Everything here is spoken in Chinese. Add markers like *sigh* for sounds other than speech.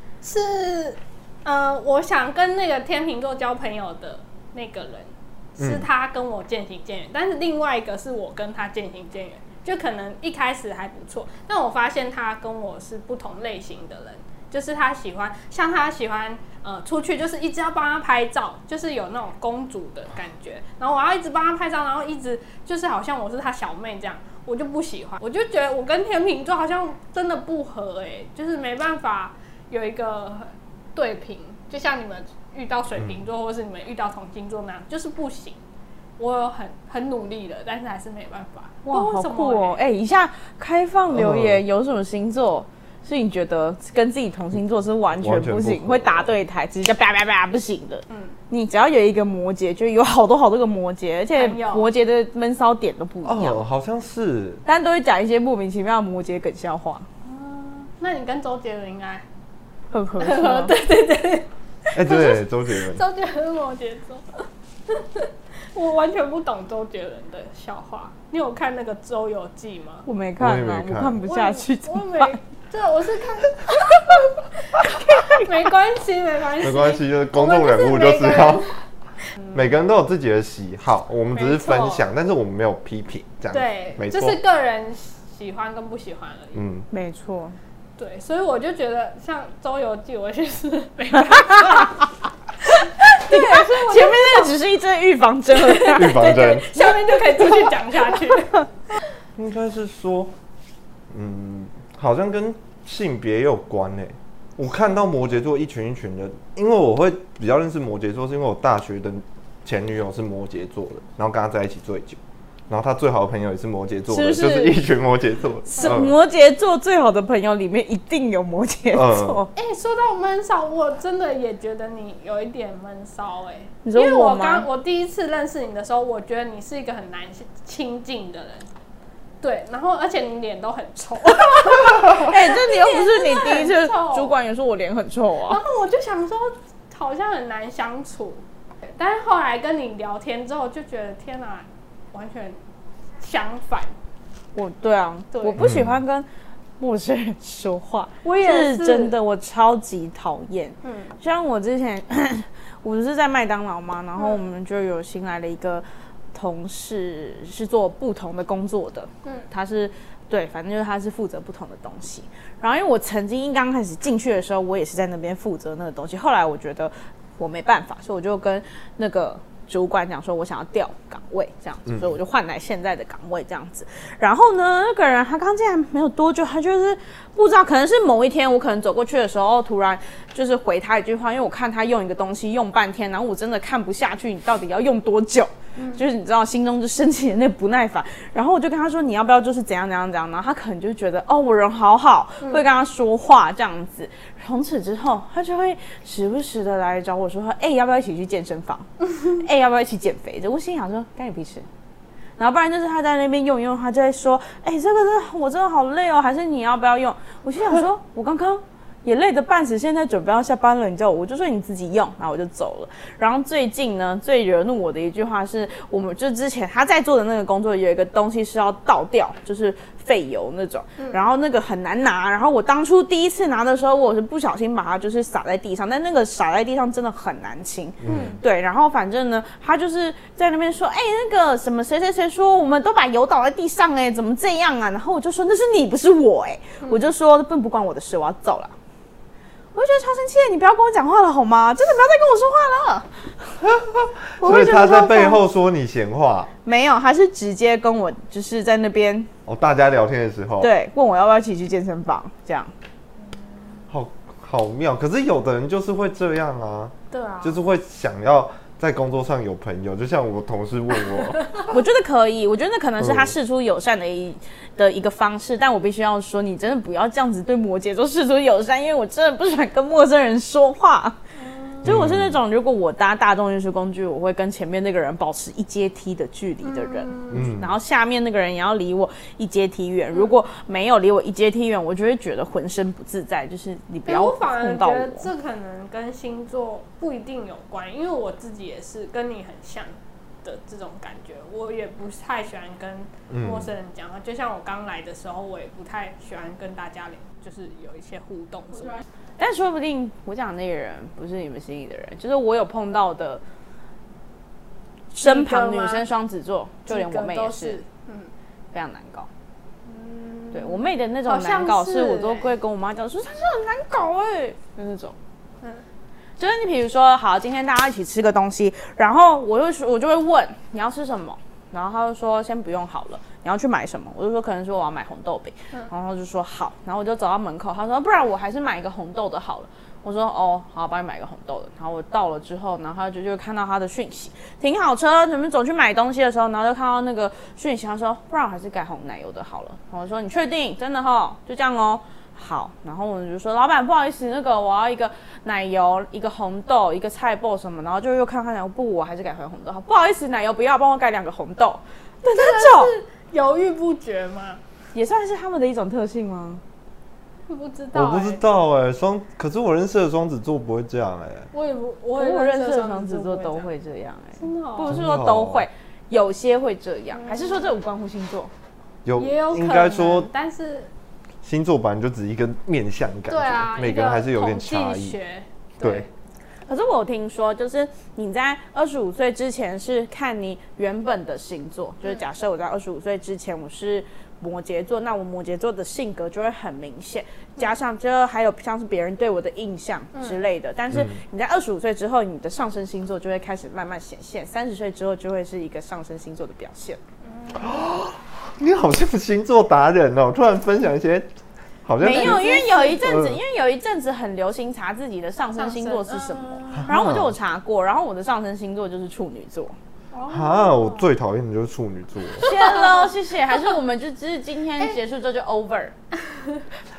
是，呃，我想跟那个天秤座交朋友的那个人，是嗯他跟我渐行渐远，但是另外一个是我跟他渐行渐远，就可能一开始还不错，但我发现他跟我是不同类型的人。就是他喜欢，像他喜欢，呃，出去就是一直要帮他拍照，就是有那种公主的感觉。然后我要一直帮他拍照，然后一直就是好像我是他小妹这样，我就不喜欢。我就觉得我跟天秤座好像真的不合哎、就是没办法有一个对平，就像你们遇到水瓶座，或是你们遇到同星座那样，就是不行。我有很很努力了，但是还是没办法。哇，好不知道为什么酷哦！欸！哎、以下开放留言，嗯有什么星座是你觉得跟自己同星座是完全完全不行，不合会打对台，直接叭叭叭不行的？嗯你只要有一个摩羯，就有好多好多个摩羯，而且哎呦摩羯的闷骚点都不一样，哦，好像是但都会讲一些莫名其妙的摩羯梗笑话，那你跟周杰伦应该。很合适吗 *laughs* 对对对，哎、对，周杰伦。周杰伦摩羯座。 *laughs* 我完全不懂周杰伦的笑话。你有看那个《周游记》吗？我没看啊，我也我没看看不下去，怎我也么没办？，这我 *laughs* 是看，没关系，没关系，没关。系，就是公众人物就是要， *laughs* 每个人都有自己的喜好，我们只是分享，但是我们没有批评，这样对，没就错，是个人喜欢跟不喜欢而已。嗯，没错，对，所以我就觉得像《周游记》，我就是 *laughs* 没办法。对，所以我前就面那个只是一针预防针而已。 *laughs* 预防针下面就可以继续讲下去。应该是说，嗯，好像跟性别也有关诶、我看到摩羯座一群一群的，因为我会比较认识摩羯座，是因为我大学的前女友是摩羯座的，然后跟她在一起最久，然后她最好的朋友也是摩羯座的，是就不是是一群摩羯座的，嗯是摩羯座最好的朋友里面一定有摩羯座。哎、说到闷骚，我真的也觉得你有一点闷骚哎、你说因为我我吗刚我第一次认识你的时候，我觉得你是一个很难亲近的人。对，然后而且你脸都很臭， *laughs* 哎、这你又不是你第一真次的很臭，主管也说我脸很臭然啊。后我就想说好像很难相处，但是后来跟你聊天之后，就觉得天哪、完全相反。我对啊，对我不喜欢跟陌生人说话， *laughs* 我也是是真的，我超级讨厌。嗯像我之前，我不是在麦当劳嘛，然嗯后我们就有新来了一个同事，是做不同的工作的，嗯他是对，反正就是他是负责不同的东西。然后因为我曾经一刚开始进去的时候，我也是在那边负责那个东西。后来我觉得我没办法，所以我就跟那个主管讲说，我想要调岗位这样子，所以我就换来现在的岗位这样子。然后呢，那个人他刚进来没有多久，他就是不知道，可能是某一天我可能走过去的时候，突然就是回他一句话，因为我看他用一个东西用半天，然后我真的看不下去，你到底要用多久？就是你知道心中就升起的那不耐烦，然后我就跟他说你要不要就是怎样怎样怎样，然后他可能就觉得哦我人好好，会跟他说话这样子。从此之后，他就会时不时的来找我说，哎、要不要一起去健身房？哎、要不要一起减肥？我心想说干你屁事。然后不然就是他在那边用一用，他就会说：“哎、这个真的我真的好累哦，还是你要不要用？”我心想说，我刚刚也累得半死，现在准备要下班了，你知道，我就说你自己用，然后我就走了。然后最近呢，最惹怒我的一句话是，我们就之前他在做的那个工作有一个东西是要倒掉，就是废油那种，然后那个很难拿。然后我当初第一次拿的时候，我是不小心把它就是洒在地上，但那个洒在地上真的很难清。对，然后反正呢，他就是在那边说，哎、那个什么谁谁谁说我们都把油倒在地上、哎，怎么这样啊？然后我就说那是你，不是我、哎、嗯我就说并不关我的事，我要走了。我就觉得超生气的，你不要跟我讲话了好吗？真的不要再跟我说话了。 *laughs* 我所会以觉他得在超背烦后说你闲话。没有，他是直接跟我就是在那边哦，大家聊天的时候，，对问我要不要一起去健身房这样。好好妙。可是有的人就是会这样啊，对啊，就是会想要在工作上有朋友，就像我同事问我，我觉得可以，我觉得那可能是他嗯试出友善的一的一个方式，但我必须要说，你真的不要这样子对摩羯座试出友善，因为我真的不喜欢跟陌生人说话。就是我是嗯那种，如果我搭大众运输工具，我会跟前面那个人保持一阶梯的距离的人，嗯然后下面那个人也要离我一阶梯远。如果没有离我一阶梯远，我就会觉得浑身不自在，就是你不哎要我反而碰到觉我。得这可能跟星座不一定有关，因为我自己也是跟你很像的这种感觉，我也不太喜欢跟嗯陌生人讲话。就像我刚来的时候，我也不太喜欢跟大家聊，就是有一些互动什么的。但说不定我讲的那个人不是你们心里的人，就是我有碰到的身旁几女个吗生双子座，就连我妹几个也都是是，嗯，非常难搞。对我妹的那好种像难搞，是是我都欸会跟我妈讲说，她是很难搞哎、就那种。嗯嗯，就是你比如说，好，今天大家一起吃个东西，然后我就说，我就会问你要吃什么，然后她就说先不用好了，你要去买什么？我就说可能说我要买红豆饼，然后她就说好，然后我就走到门口，她说不然我还是买一个红豆的好了。我说哦，好，帮你买一个红豆的。然后我到了之后，然后她就就看到她的讯息，停好车，你们走去买东西的时候，然后就看到那个讯息，他说不然我还是改红奶油的好了。然后我说你确定？真的哈？就这样哦。好，然后我们就说老板不好意思，那个我要一个奶油，一个红豆，一个菜包什么，然后就又看看讲不，我还是改回红豆好，不好意思，奶油不要，帮我改两个红豆的那种，犹豫不决吗？也算是他们的一种特性吗？不知道、我欸，不知，道哎、双，可是我认识的双子座不会这样哎、我也不，我我也我认识的双双子座都会会这样、这样，真的哦、哎，不是真说的都哦会，有些会这样，还是说这无关乎星座？有也有可能应该说但是星座本来就只是一个面相感觉，对啊，每个人还是有点差一个统计异。学对，可是我有听说，就是你在二十五岁之前是看你原本的星座，就是假设我在二十五岁之前我是摩羯座，那我摩羯座的性格就会很明显，加上这还有像是别人对我的印象之类的。但是你在二十五岁之后，你的上升星座就会开始慢慢显现，三十岁之后就会是一个上升星座的表现。你好像星座达人哦，突然分享一些好像没有，因为有一阵子，嗯因为有一阵子很流行查自己的上升星座是什么，么？然后我就有查过，然后我的上升星座就是处女座。啊，我最讨厌的就是处女座了。先喽，谢谢。还是我们就只是今天结束之后就 over。